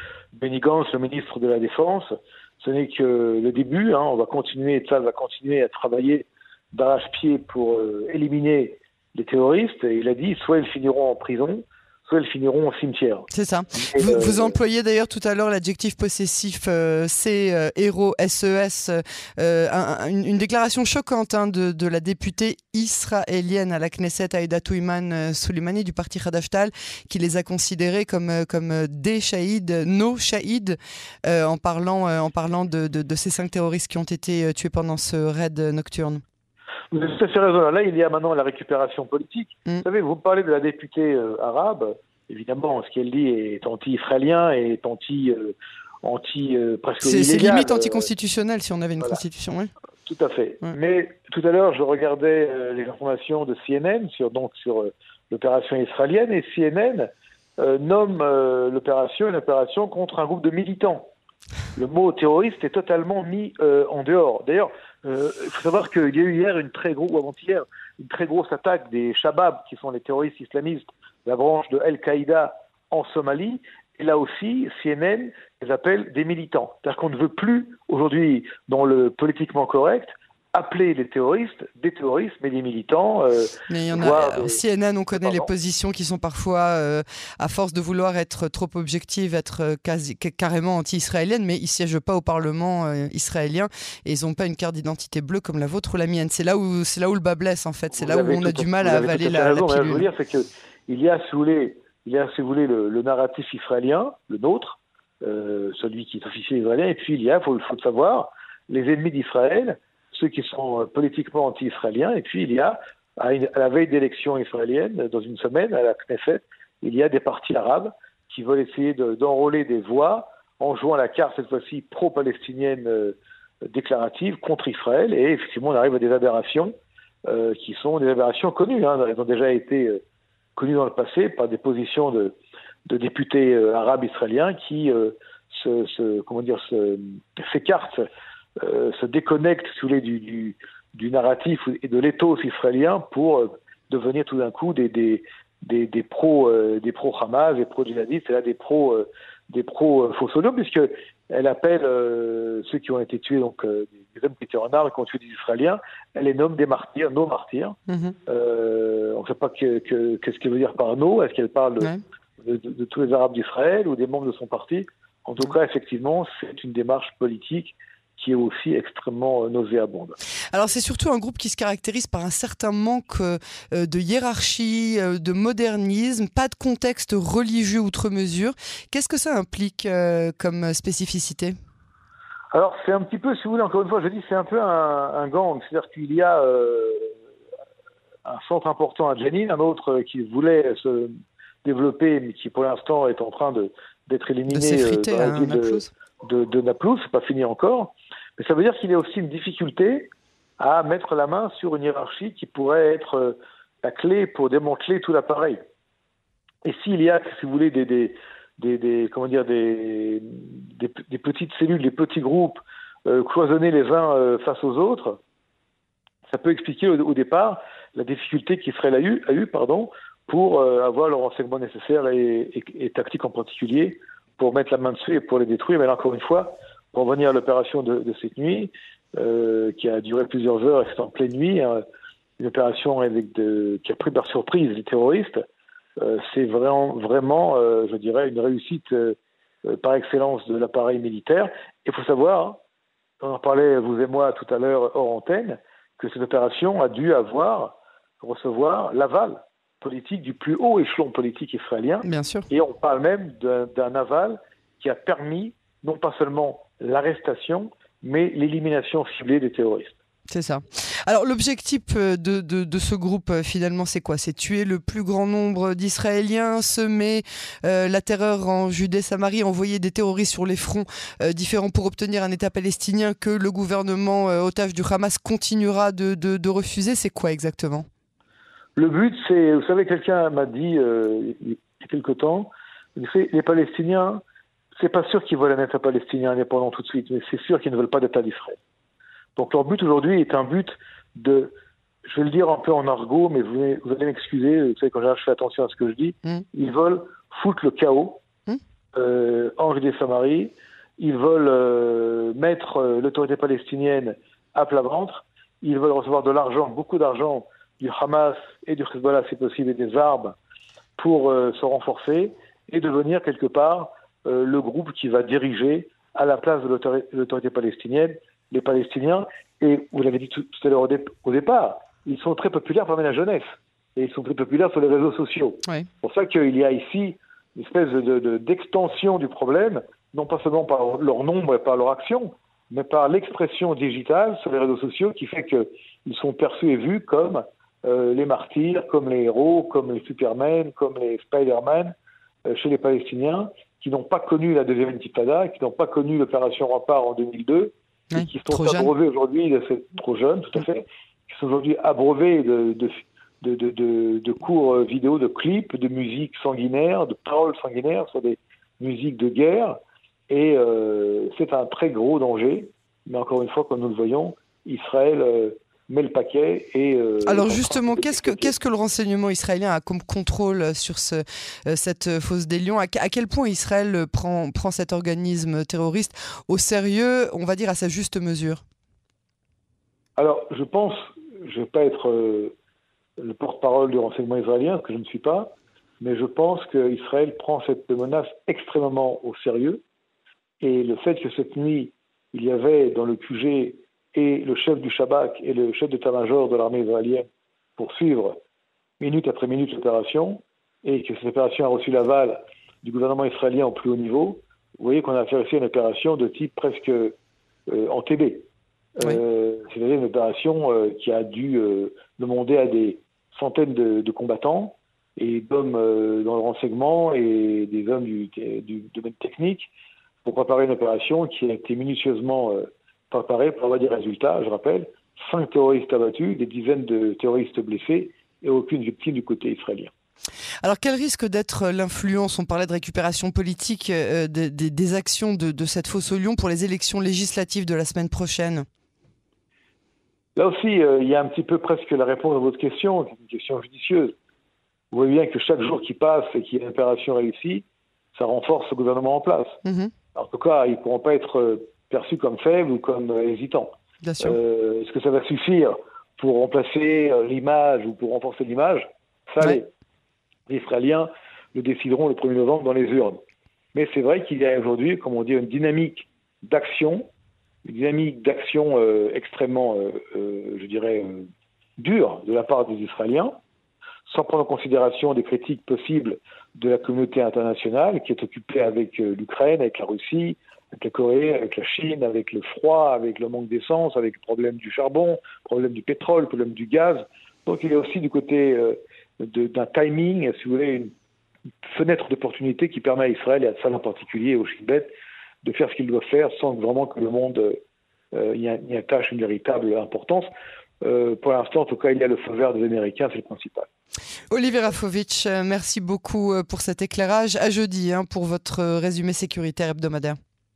Benny Gantz, le ministre de la Défense, ce n'est que le début. Hein. On va continuer, ça va continuer à travailler d'arrache-pied pour euh, éliminer les terroristes. Et il a dit, soit ils finiront en prison, soit elles finiront au cimetière. C'est ça. vous, euh, employez d'ailleurs tout à l'heure l'adjectif possessif euh, C, euh, héros, SES, euh, une, déclaration choquante hein, de, la députée israélienne à la Knesset, Aïda Touiman Soleimani du parti Khadaftal, qui les a considérés comme, comme des shahids, nos shahids, en parlant, en parlant de, de, ces cinq terroristes qui ont été tués pendant ce raid nocturne. Vous avez tout à fait raison. Là, il y a maintenant la récupération politique. Mm. Vous savez, vous parlez de la députée euh, arabe. Évidemment, ce qu'elle dit est anti-israélien et est anti, euh, anti euh, presque C'est limite anticonstitutionnel si on avait une constitution, oui. Tout à fait. Mais tout à l'heure, je regardais les informations de CNN sur donc sur l'opération israélienne et CNN nomme l'opération une opération contre un groupe de militants. Le mot terroriste est totalement mis en dehors. D'ailleurs, euh, il faut savoir qu'il y a eu hier une très grosse, avant-hier, une très grosse attaque des Shabab, qui sont les terroristes islamistes, la branche de Al-Qaïda en Somalie. Et là aussi, CNN les appelle des militants. C'est-à-dire qu'on ne veut plus, aujourd'hui, dans le politiquement correct, appeler les terroristes des terroristes, mais des militants. Euh, mais il y en a. Euh, CNN, on connaît les positions qui sont parfois, euh, à force de vouloir être trop objectives, être quasi, carrément anti-israéliennes, mais ils siègent pas au Parlement israélien et ils n'ont pas une carte d'identité bleue comme la vôtre ou la mienne. C'est là où c'est là où le bas blesse en fait. C'est là où on a du mal à avaler la, raison, Ce que veux dire, c'est qu'il y a sous les il y a, si vous voulez, le, narratif israélien, le nôtre, euh, celui qui est officiel israélien, et puis il y a, il faut, faut le savoir, les ennemis d'Israël, ceux qui sont euh, politiquement anti-israéliens, et puis il y a, à, la veille d'élections israéliennes, dans une semaine, à la Knesset, il y a des partis arabes qui veulent essayer d'enrôler des voix en jouant la carte, cette fois-ci, pro-palestinienne euh, déclarative contre Israël, et effectivement, on arrive à des aberrations euh, qui sont des aberrations connues. Hein. Elles ont déjà été connues dans le passé par des positions de, députés arabes israéliens qui se, comment dire, s'écartent, se déconnectent sous les du, du, du, narratif et de l'éthos israélien pour devenir tout d'un coup des, des, des, des pros des pro Hamas, des pro djihadistes, et là des pros des pro Fossolo, puisque elle appelle ceux qui ont été tués donc des hommes qui étaient en armes, qui ont tué des Israéliens, elle les nomme des martyrs, nos martyrs. Mhm. Euh, on ne sait pas qu'est-ce que, qu'elle veut dire par nos. Est-ce qu'elle parle de, tous les Arabes d'Israël ou des membres de son parti? En tout cas, effectivement, c'est une démarche politique qui est aussi extrêmement euh, nauséabonde. Alors c'est surtout un groupe qui se caractérise par un certain manque euh, de hiérarchie, de modernisme, pas de contexte religieux outre mesure. Qu'est-ce que ça implique comme spécificité? Alors, c'est un petit peu, si vous voulez, encore une fois, je dis, c'est un peu un, gang. C'est-à-dire qu'il y a euh, un centre important à Jenin, un autre qui voulait se développer, mais qui pour l'instant est en train d'être éliminé euh, dans la ville de, de, Naplouse. C'est pas fini encore. Mais ça veut dire qu'il y a aussi une difficulté à mettre la main sur une hiérarchie qui pourrait être euh, la clé pour démanteler tout l'appareil. Et s'il y a, si vous voulez, des, comment dire des, petites cellules, des petits groupes euh, cloisonnés les uns euh, face aux autres, ça peut expliquer au, départ la difficulté qu'Israël a eu, a eu pardon, pour avoir le renseignement nécessaire et, et, tactique en particulier pour mettre la main dessus et pour les détruire. Mais là, encore une fois, pour revenir à l'opération de, de, cette nuit, euh, qui a duré plusieurs heures et c'est en pleine nuit, hein, une opération avec de, qui a pris par surprise les terroristes, euh, c'est vraiment, vraiment euh, je dirais, une réussite par excellence de l'appareil militaire. Il faut savoir, hein, on en parlait vous et moi tout à l'heure hors antenne, que cette opération a dû avoir, recevoir l'aval politique du plus haut échelon politique israélien. Bien sûr. Et on parle même d'un aval qui a permis non pas seulement l'arrestation, mais l'élimination ciblée des terroristes. C'est ça. Alors l'objectif euh, de, de, ce groupe euh, finalement c'est quoi? C'est tuer le plus grand nombre d'Israéliens, semer euh, la terreur en Judée-Samarie, envoyer des terroristes sur les fronts différents pour obtenir un État palestinien que le gouvernement otage du Hamas continuera de, de refuser. C'est quoi exactement? Le but c'est, vous savez, quelqu'un m'a dit il y a quelque temps, les Palestiniens, c'est pas sûr qu'ils veulent un État palestinien indépendant tout de suite, mais c'est sûr qu'ils ne veulent pas d'État d'Israël. Donc leur but aujourd'hui est un but de, je vais le dire un peu en argot, mais vous, allez m'excuser, vous savez, quand je fais attention à ce que je dis, mm. ils veulent foutre le chaos mm. euh, en Judée-Samarie, ils veulent euh, mettre euh, l'autorité palestinienne à plat ventre, ils veulent recevoir de l'argent, beaucoup d'argent du Hamas et du Hezbollah, si possible, et des armes pour euh, se renforcer et devenir quelque part euh, le groupe qui va diriger à la place de l'autorité palestinienne les Palestiniens, et vous l'avez dit tout, à l'heure au, départ, ils sont très populaires parmi la jeunesse, et ils sont très populaires sur les réseaux sociaux. C'est pour ça qu'il y a ici une espèce d'extension de, du problème, non pas seulement par leur nombre et par leur action, mais par l'expression digitale sur les réseaux sociaux qui fait qu'ils sont perçus et vus comme euh, les martyrs, comme les héros, comme les Superman, comme les Spider-Man euh, chez les Palestiniens, qui n'ont pas connu la deuxième intifada, qui n'ont pas connu l'opération Rempart en 2002, qui sont abreuvés aujourd'hui, trop jeunes, tout à fait, qui sont aujourd'hui abreuvés de, de, de, de, de cours euh, vidéo, de clips, de musique sanguinaire, de paroles sanguinaires sur des musiques de guerre. Et euh, c'est un très gros danger. Mais encore une fois, comme nous le voyons, Israël euh, met le paquet et. Euh, Alors justement, qu'est-ce que qu'est-ce que le renseignement israélien a comme contrôle sur ce, euh, cette fosse des Lions? À, quel point Israël prend prend cet organisme terroriste au sérieux, on va dire à sa juste mesure? Alors je pense, je vais pas être euh, le porte-parole du renseignement israélien, parce que je ne suis pas, mais je pense qu'Israël prend cette menace extrêmement au sérieux et le fait que cette nuit il y avait dans le QG et le chef du Shabak et le chef d'état-major de l'armée israélienne pour suivre minute après minute l'opération, et que cette opération a reçu l'aval du gouvernement israélien au plus haut niveau, vous voyez qu'on a fait aussi une opération de type presque en TB. C'est-à-dire une opération qui a dû demander à des centaines de combattants et d'hommes euh, dans le renseignement et des hommes du, domaine technique pour préparer une opération qui a été minutieusement euh, préparée pour avoir des résultats. Je rappelle, cinq terroristes abattus, des dizaines de terroristes blessés et aucune victime du côté israélien. Alors quel risque d'être l'influence, on parlait de récupération politique, euh, des, actions de, de, cette fosse au lion pour les élections législatives de la semaine prochaine? Là aussi, il y a un petit peu presque la réponse à votre question, une question judicieuse. Vous voyez bien que chaque jour qui passe et qu'il y a une opération réussie, ça renforce le gouvernement en place. Mhm. En tout cas, ils ne pourront pas être euh, perçus comme faibles ou comme euh, hésitants. Euh, est-ce que ça va suffire pour remplacer l'image ou pour renforcer l'image? Ça, les, Israéliens le décideront le 1er novembre dans les urnes. Mais c'est vrai qu'il y a aujourd'hui, comme on dit, une dynamique d'action, une dynamique d'action extrêmement, je dirais, dure de la part des Israéliens, sans prendre en considération des critiques possibles de la communauté internationale qui est occupée avec euh, l'Ukraine, avec la Russie, avec la Corée, avec la Chine, avec le froid, avec le manque d'essence, avec le problème du charbon, le problème du pétrole, le problème du gaz. Donc il y a aussi du côté euh, d'un timing, si vous voulez, une fenêtre d'opportunité qui permet à Israël et à Sal en particulier, au Shin de faire ce qu'il doit faire sans vraiment que le monde euh, y, attache une véritable importance. Euh, pour l'instant, en tout cas, il y a le feu vert des Américains, c'est le principal. Olivier Rafovitch, euh, merci beaucoup euh, pour cet éclairage. À jeudi hein, pour votre résumé sécuritaire hebdomadaire.